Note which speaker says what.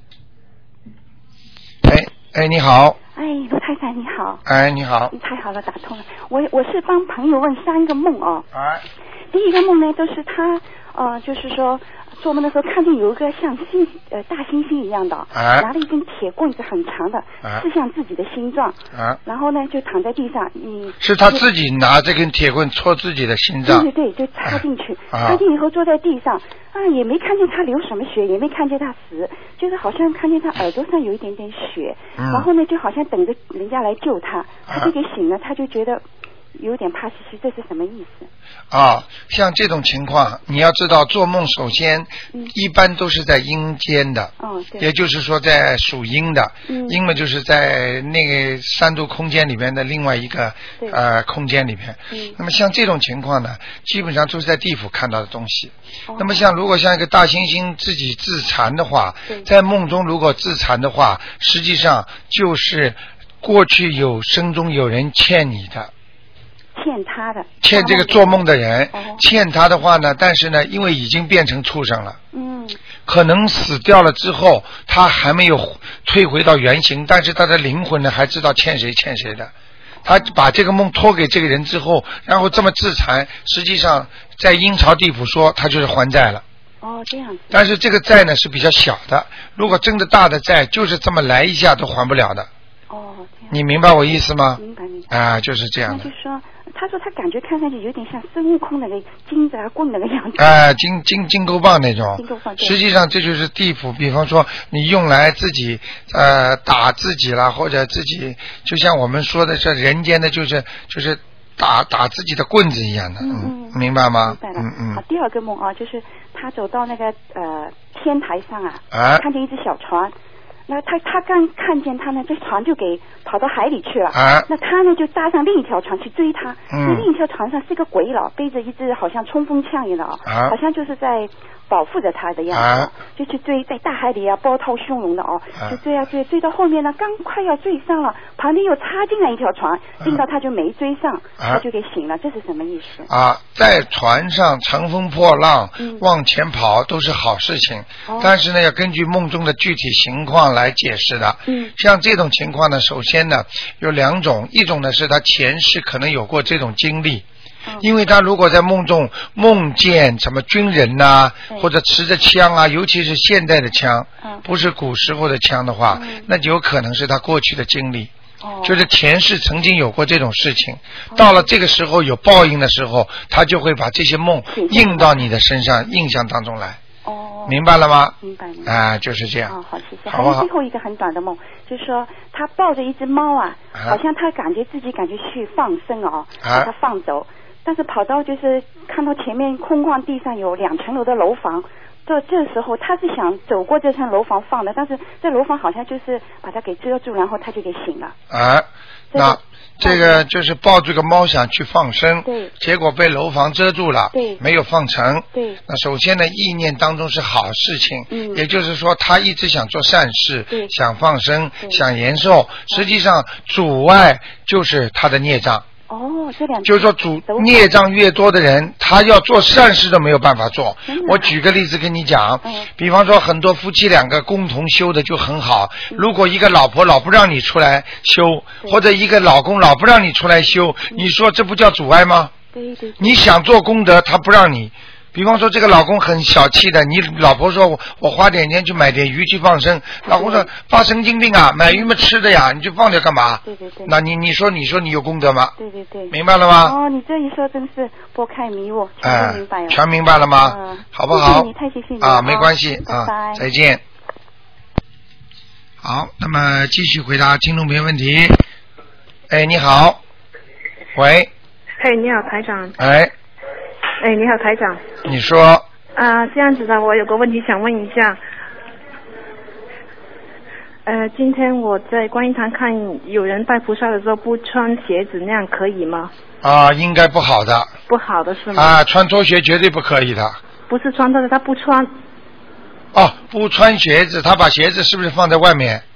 Speaker 1: 哎哎，你好，
Speaker 2: 哎，卢太太你好，
Speaker 1: 哎你好，
Speaker 2: 你太好了，打通了。我我是帮朋友问三个梦哦。
Speaker 1: 哎
Speaker 2: 第一个梦呢，就是他呃，就是说做梦的时候看见有一个像星呃大猩猩一样的，
Speaker 1: 哎
Speaker 2: 拿了一根铁棍子很长的
Speaker 1: 哎，
Speaker 2: 刺向自己的心脏，
Speaker 1: 啊，
Speaker 2: 然后呢就躺在地上，嗯，
Speaker 1: 是他自己拿这根铁棍戳自己的心
Speaker 2: 对
Speaker 1: 脏
Speaker 2: 对，对，就插进去，
Speaker 1: 啊
Speaker 2: 插进以后坐在地上，啊，也没看见他流什么血，也没看见他死，就是好像看见他耳朵上有一点点血，
Speaker 1: 嗯
Speaker 2: 然后呢，就好像等着人家来救他，他就给醒了，他就觉得有点怕兮兮，这是什么意思？
Speaker 1: 啊，像这种情况，你要知道，做梦首先
Speaker 2: 嗯
Speaker 1: 一般都是在阴间的，
Speaker 2: 哦，对，
Speaker 1: 也就是说在属阴的，
Speaker 2: 嗯
Speaker 1: 阴嘛就是在那个三度空间里边的另外一个
Speaker 2: 对
Speaker 1: 呃空间里边。
Speaker 2: 嗯
Speaker 1: 那么像这种情况呢，基本上都是在地府看到的东西。
Speaker 2: 哦
Speaker 1: 那么像如果像一个大猩猩自己自残的话
Speaker 2: 对，
Speaker 1: 在梦中如果自残的话，实际上就是过去有生中有人欠你的。
Speaker 2: 欠他的，
Speaker 1: 欠这个做梦的人
Speaker 2: 哦，
Speaker 1: 欠他的话呢，但是呢，因为已经变成畜生了，
Speaker 2: 嗯，
Speaker 1: 可能死掉了之后，他还没有退回到原形，但是他的灵魂呢，还知道欠谁欠谁的。他把这个梦托给这个人之后，然后这么自残，实际上在阴曹地府说他就是还债了。
Speaker 2: 哦，这样子，
Speaker 1: 但是这个债呢是比较小的，如果真的大的债，就是这么来一下都还不了的。
Speaker 2: 哦，这样，
Speaker 1: 你明白我意思吗？
Speaker 2: 明白明白。
Speaker 1: 啊，就是这
Speaker 2: 那
Speaker 1: 样的
Speaker 2: 就。说，他说他感觉看上去有点像孙悟空那个金子啊棍那个样子。
Speaker 1: 哎、金金金钩棒那种
Speaker 2: 金钩啊棒，对
Speaker 1: 实际上这就是地府。比方说，你用来自己呃打自己啦，或者自己就像我们说的这人间的，就是就是打打自己的棍子一样的，
Speaker 2: 嗯嗯
Speaker 1: 明白吗
Speaker 2: 明？白了。
Speaker 1: 嗯
Speaker 2: 好
Speaker 1: 嗯，，
Speaker 2: 第二个梦啊，就是他走到那个呃天台上啊，
Speaker 1: 哎
Speaker 2: 看见一只小船，那他他刚看见他呢，这船就给跑到海里去了。
Speaker 1: 哎
Speaker 2: 那他呢就搭上另一条船去追他，
Speaker 1: 嗯
Speaker 2: 那另一条船上是个鬼佬，背着一只好像冲锋枪一样的啊，
Speaker 1: 哎
Speaker 2: 好像就是在保护着他的样子啊，
Speaker 1: 哎
Speaker 2: 就去追，在大海里啊波涛汹涌的哦，
Speaker 1: 哎
Speaker 2: 就追啊追，追到后面呢，刚快要追上了，旁边又插进来一条船，进到他就没追上，
Speaker 1: 哎
Speaker 2: 他就给醒了，这是什么意思？
Speaker 1: 啊，在船上乘风破浪、
Speaker 2: 嗯
Speaker 1: 往前跑都是好事情，
Speaker 2: 哦
Speaker 1: 但是呢，要根据梦中的具体情况来解释的。
Speaker 2: 嗯
Speaker 1: 像这种情况呢，首先呢有两种，一种呢是他前世可能有过这种经历。
Speaker 2: 嗯
Speaker 1: 因为他如果在梦中梦见什么军人呐、
Speaker 2: 对
Speaker 1: 或者持着枪啊，尤其是现代的枪，
Speaker 2: 嗯
Speaker 1: 不是古时候的枪的话，
Speaker 2: 嗯
Speaker 1: 那就有可能是他过去的经历。
Speaker 2: 哦，
Speaker 1: 就是前世曾经有过这种事情，到了这个时候有报应的时候，他就会把这些梦
Speaker 2: 请进
Speaker 1: 印到你的身上、印象当中来，
Speaker 2: 嗯哦，
Speaker 1: 明白了吗？
Speaker 2: 明白明白。
Speaker 1: 啊，就是这
Speaker 2: 哦
Speaker 1: 样，。
Speaker 2: 好，谢
Speaker 1: 好
Speaker 2: 谢。还
Speaker 1: 不好
Speaker 2: 有最后一个很短的梦，就是说他抱着一只猫啊，
Speaker 1: 啊
Speaker 2: 好像他感觉自己感觉去放生哦，
Speaker 1: 啊
Speaker 2: 把它放走，但是跑到就是看到前面空旷地上有两层楼的楼房。到这时候，他是想走过这层楼房放的，但是这楼房好像就是把他给遮住，然后他就给醒了。
Speaker 1: 啊，
Speaker 2: 哦这
Speaker 1: 那
Speaker 2: 个
Speaker 1: 这个就是抱这个猫想去放生
Speaker 2: 对，
Speaker 1: 结果被楼房遮住了
Speaker 2: 对，
Speaker 1: 没有放成。
Speaker 2: 对，
Speaker 1: 那首先呢，意念当中是好事情，
Speaker 2: 嗯
Speaker 1: 也就是说他一直想做善事，
Speaker 2: 对
Speaker 1: 想放生，
Speaker 2: 对嗯
Speaker 1: 想延寿，实际上阻碍就是他的孽障。
Speaker 2: 哦，这两
Speaker 1: 就是说主
Speaker 2: 都
Speaker 1: 孽障越多的人，他要做善事都没有办法做
Speaker 2: 真的。啊
Speaker 1: 我举个例子跟你讲
Speaker 2: 嗯，
Speaker 1: 比方说很多夫妻两个共同修的就很好，如果一个老婆老不让你出来修，
Speaker 2: 嗯对嗯
Speaker 1: 或者一个老公老不让你出来修，你说这不叫阻碍吗？
Speaker 2: 对对
Speaker 1: 你想做功德，他不让你。比方说，这个老公很小气的，你老婆说我我花点钱去买点鱼去放生，老公
Speaker 2: 嗯
Speaker 1: 说发神经病啊，买鱼嘛吃的呀，你就放掉干嘛？
Speaker 2: 对对对，
Speaker 1: 那你你说你说你有功德吗？
Speaker 2: 对对对，
Speaker 1: 明白了吗？
Speaker 2: 哦，你这一说真是拨开迷雾，全
Speaker 1: 哎
Speaker 2: 都明白了。
Speaker 1: 全明白了吗？
Speaker 2: 嗯
Speaker 1: 好不好？
Speaker 2: 谢谢你太谢谢你了
Speaker 1: 啊，
Speaker 2: 啊
Speaker 1: 没关系
Speaker 2: 拜
Speaker 1: 啊
Speaker 2: 拜，
Speaker 1: 再见。好，那么继续回答听众朋友问题。哎，你好，喂，
Speaker 3: 嘿，你好，台长。
Speaker 1: 哎，
Speaker 3: 哎，你好，台长。
Speaker 1: 你说，
Speaker 3: 啊、这样子的，我有个问题想问一下。呃，今天我在观音堂看有人拜菩萨的时候不穿鞋子，那样可以吗？
Speaker 1: 啊，应该不好的
Speaker 3: 不好的是吗？
Speaker 1: 啊，穿拖鞋绝对不可以的。
Speaker 3: 不是穿的，他不穿。
Speaker 1: 哦，不穿鞋子，他把鞋子是不是放在外面